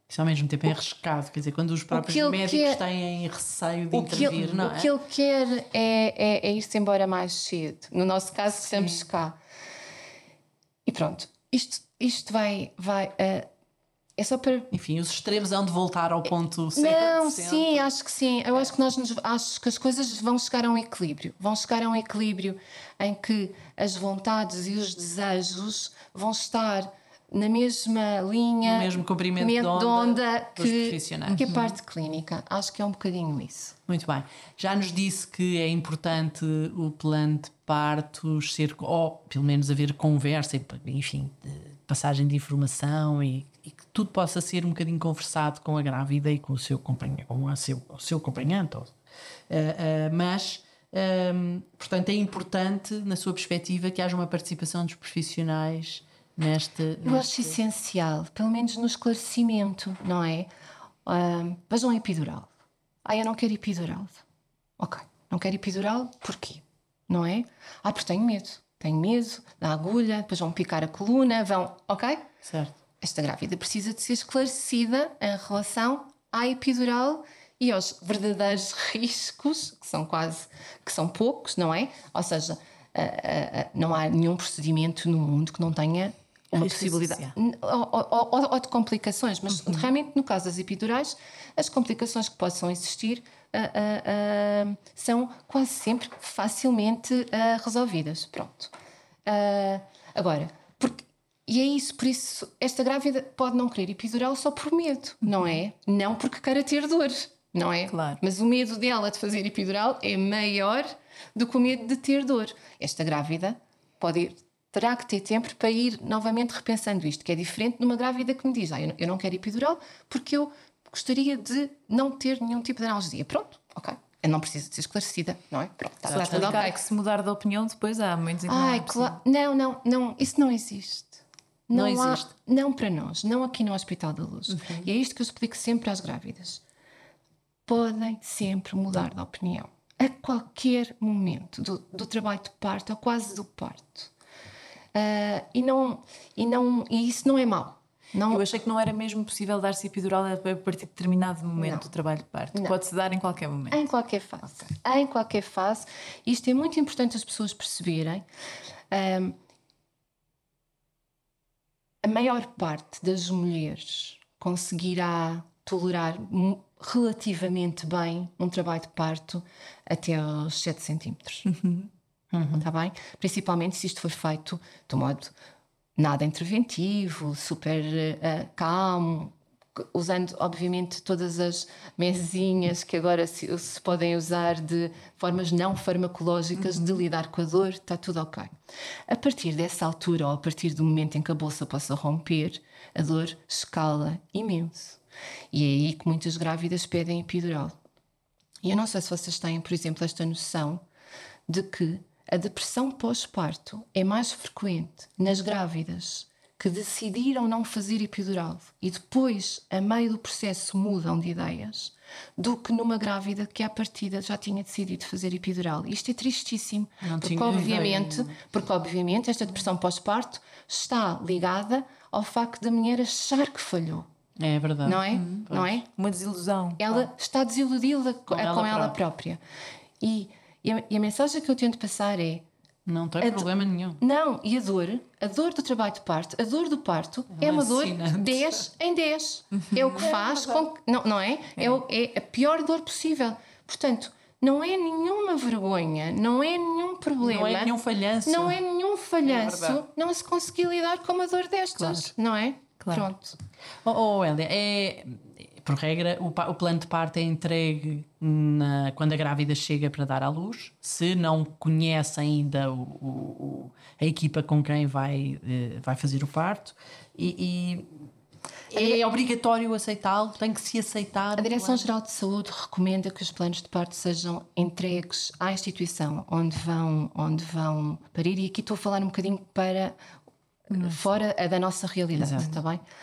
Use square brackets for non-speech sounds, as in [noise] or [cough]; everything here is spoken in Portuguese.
Isso ao mesmo tempo é arriscado, quer dizer, quando os próprios médicos quer- têm receio de O intervir, ele, não o é? que ele quer é, é, é ir-se embora mais cedo. No nosso caso, estamos cá. E pronto, isto, isto vai. vai eh, é só para. Enfim, os extremos hão de voltar ao ponto certo. Não, sim, acho que sim. Eu acho que nós nos- acho que as coisas vão chegar a um equilíbrio. Vão chegar a um equilíbrio em que as vontades e os desejos vão estar na mesma linha, No mesmo comprimento de de onda que, que a parte clínica. Acho que é um bocadinho isso. Muito bem. Já nos disse que é importante o plano de partos ser, ou pelo menos haver conversa, enfim, passagem de informação e, e que tudo possa ser um bocadinho conversado com a grávida e com o seu companheiro, com a seu, o seu acompanhante. Ah, ah, mas, ahm, portanto, é importante, na sua perspectiva, que haja uma participação dos profissionais Eu acho essencial, pelo menos no esclarecimento, não é? Ahm, vejam a epidural. Ah, eu não quero epidural. Ok, não quero epidural, porquê? Não é? Ah, porque tenho medo. Tenho medo da agulha, depois vão picar a coluna, vão. Ok? Certo. Esta grávida precisa de ser esclarecida em relação à epidural e aos verdadeiros [laughs] riscos, que são quase, que são poucos, não é? Ou seja, ah, ah, ah, não há nenhum procedimento no mundo que não tenha uma Risco possibilidade ou, ou- ou- de complicações, mas realmente no caso das epidurais, as complicações que possam existir ah, ah, ah, são quase sempre facilmente resolvidas. Pronto. Agora, porque, e é isso, por isso, esta grávida pode não querer epidural só por medo, não é? Não porque queira ter dor, não é? Claro. Mas o medo dela de fazer epidural é maior do que o medo de ter dor. Esta grávida pode ir, terá que ter tempo para ir novamente repensando isto, que é diferente de uma grávida que me diz: ah, eu não- não quero epidural porque eu gostaria de não ter nenhum tipo de analgesia. Pronto, ok. Eu não preciso de ser esclarecida, não é? Pronto, está tudo que se mudar de opinião depois há não Ai, claro. Não, não, não, isso não existe. Não há- existe. não para nós, não aqui no Hospital da Luz. Uhum. E é isto que eu explico sempre às grávidas. Podem sempre mudar de opinião. a qualquer momento do, do trabalho de parto, ou quase do parto. Uh, e, não, e, não, e isso não é mau. Não, Eu achei que não era mesmo possível dar-se epidural a partir de determinado momento Não. do trabalho de parto. Pode-se dar em qualquer momento. Em qualquer fase. Em qualquer fase. Isto é muito importante as pessoas perceberem. Ahm, a maior parte das mulheres conseguirá tolerar relativamente bem um trabalho de parto até aos 7 centímetros. Está bem? Principalmente se isto for feito de um modo nada interventivo, super eh, calmo, usando obviamente todas as mesinhas que agora se, se podem usar de formas não farmacológicas de lidar com a dor, está tudo ok. A partir dessa altura, ou a partir do momento em que a bolsa possa romper, a dor escala imenso. E é aí que muitas grávidas pedem epidural. E eu não sei se vocês têm, por exemplo, esta noção de que a depressão pós-parto é mais frequente nas grávidas que decidiram não fazer epidural e depois, a meio do processo, mudam de ideias, do que numa grávida que à partida já tinha decidido fazer epidural. Isto é tristíssimo, Não porque obviamente, ideia. porque obviamente esta depressão pós-parto está ligada ao facto da mulher achar que falhou, É verdade. não é? não é? Uma desilusão. Ela está desiludida com, ela com ela própria. própria. E, e, a, e a mensagem que eu tento passar é: Não tem problema nenhum. não, e a dor, a dor do trabalho de parto, a dor do parto é uma dor Alucinante. 10 em 10. É o que [laughs] faz com que. Não, não é? É, o- é a pior dor possível. Portanto, não é nenhuma vergonha, não é nenhum problema. Não é nenhum falhanço. Não é nenhum falhanço verdade. não se conseguir lidar com uma dor destas, não é? Claro. Pronto. Oh, oh Hélia, é, por regra, o, o plano de parto é entregue na- quando a grávida chega para dar à luz. Se não conhece ainda o- o- a equipa com quem vai, eh, vai fazer o parto, e, e é obrigatório aceitá-lo, tem que se aceitar. A Direção-Geral de Saúde recomenda que os planos de parto sejam entregues à instituição onde vão, onde vão parir, e aqui estou a falar um bocadinho para fora da nossa realidade, Exato. está bem?